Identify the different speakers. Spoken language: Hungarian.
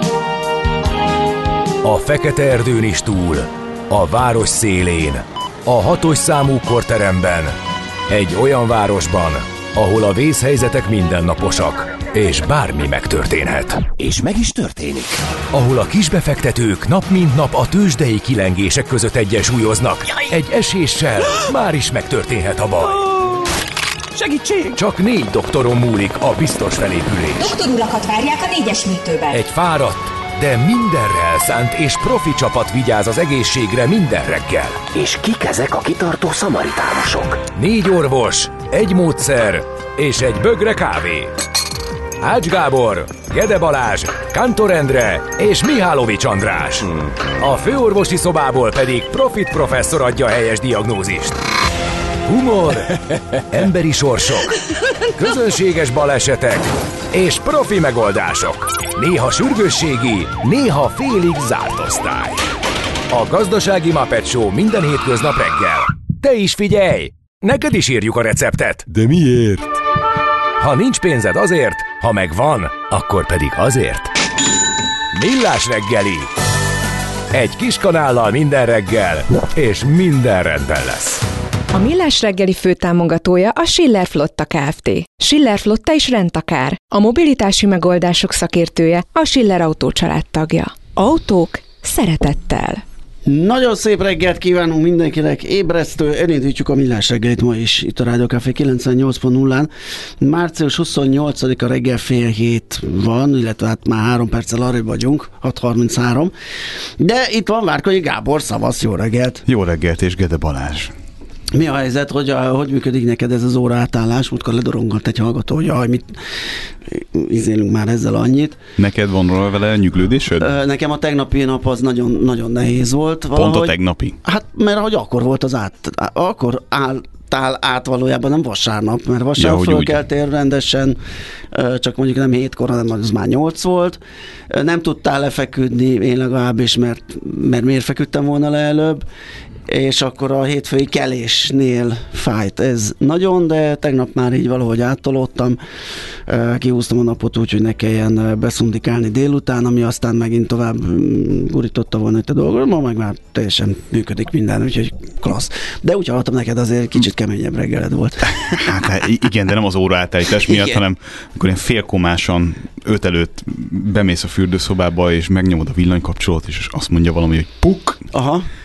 Speaker 1: A Fekete Erdőn is túl, a város szélén, a hatos számú korteremben, egy olyan városban, ahol a vészhelyzetek mindennaposak, és bármi megtörténhet.
Speaker 2: És meg is történik.
Speaker 1: Ahol a kisbefektetők nap mint nap a tőzsdei kilengések között egyensúlyoznak. Egy eséssel már is megtörténhet a baj.
Speaker 2: Segítség!
Speaker 1: Csak négy doktoron múlik a biztos felépülés.
Speaker 3: Doktor urakat várják a négyes műtőben.
Speaker 1: Egy fáradt, de mindenre elszánt és profi csapat vigyáz az egészségre minden reggel.
Speaker 2: És kik ezek a kitartó szamaritánusok?
Speaker 1: Négy orvos, egy módszer és egy bögre kávé. Ács Gábor, Gede Balázs, Kantor Endre és Mihálovics András. A főorvosi szobából pedig Profit professzor adja a helyes diagnózist. Humor, emberi sorsok, közönséges balesetek és profi megoldások. Néha sürgősségi, néha félig zárt osztály. A Gazdasági Muppet Show minden hétköznap reggel. Te is figyelj! Neked is írjuk a receptet!
Speaker 4: De miért?
Speaker 1: Ha nincs pénzed azért, ha megvan, akkor pedig azért. Millás reggeli. Egy kis kanállal minden reggel, és minden rendben lesz.
Speaker 5: A Millás reggeli főtámogatója a Schiller Flotta Kft. Schiller Flotta is rendtakár. A mobilitási megoldások szakértője a Schiller Autó tagja. Autók szeretettel.
Speaker 6: Nagyon szép reggelt kívánunk mindenkinek, ébresztő, elindítjuk a millás reggelit ma is itt a Rádió Café 98.0-án. Március 28-a reggel fél hét van, illetve hát már három perccel arra vagyunk, 6.33. De itt van Várkonyi Gábor, szavasz, jó reggelt!
Speaker 4: Jó reggelt és Gede Balázs.
Speaker 6: Mi a helyzet, hogy, a, hogy működik neked ez az óra átállás? Múltkor ledorongat egy hallgató, hogy jaj, mit izélünk már ezzel annyit.
Speaker 4: Neked van vele nyuglődésed?
Speaker 6: Ö, Nekem a tegnapi nap az nagyon, nagyon nehéz volt. Valahogy.
Speaker 4: Pont a tegnapi?
Speaker 6: Hát, mert hogy akkor volt az át, akkor áll tál át valójában nem vasárnap, mert vasárnap ja, fölkeltél rendesen, csak mondjuk nem hétkor, hanem az már nyolc volt. Nem tudtál lefeküdni, én legalábbis, mert, mert miért feküdtem volna le előbb, és akkor a hétfői kelésnél fájt ez nagyon, de tegnap már így valahogy áttolódtam, kihúztam a napot úgy, hogy ne kelljen beszundikálni délután, ami aztán megint tovább mm, gurította volna itt a dolgot, ma meg már teljesen működik minden, úgyhogy klassz. De úgy hallottam neked azért kicsit keményebb reggeled volt.
Speaker 4: Hát igen, de nem az óraátállítás miatt, igen. hanem amikor én félkomásan öt előtt bemész a fürdőszobába, és megnyomod a villanykapcsolót, és azt mondja valami, hogy puk,
Speaker 6: Aha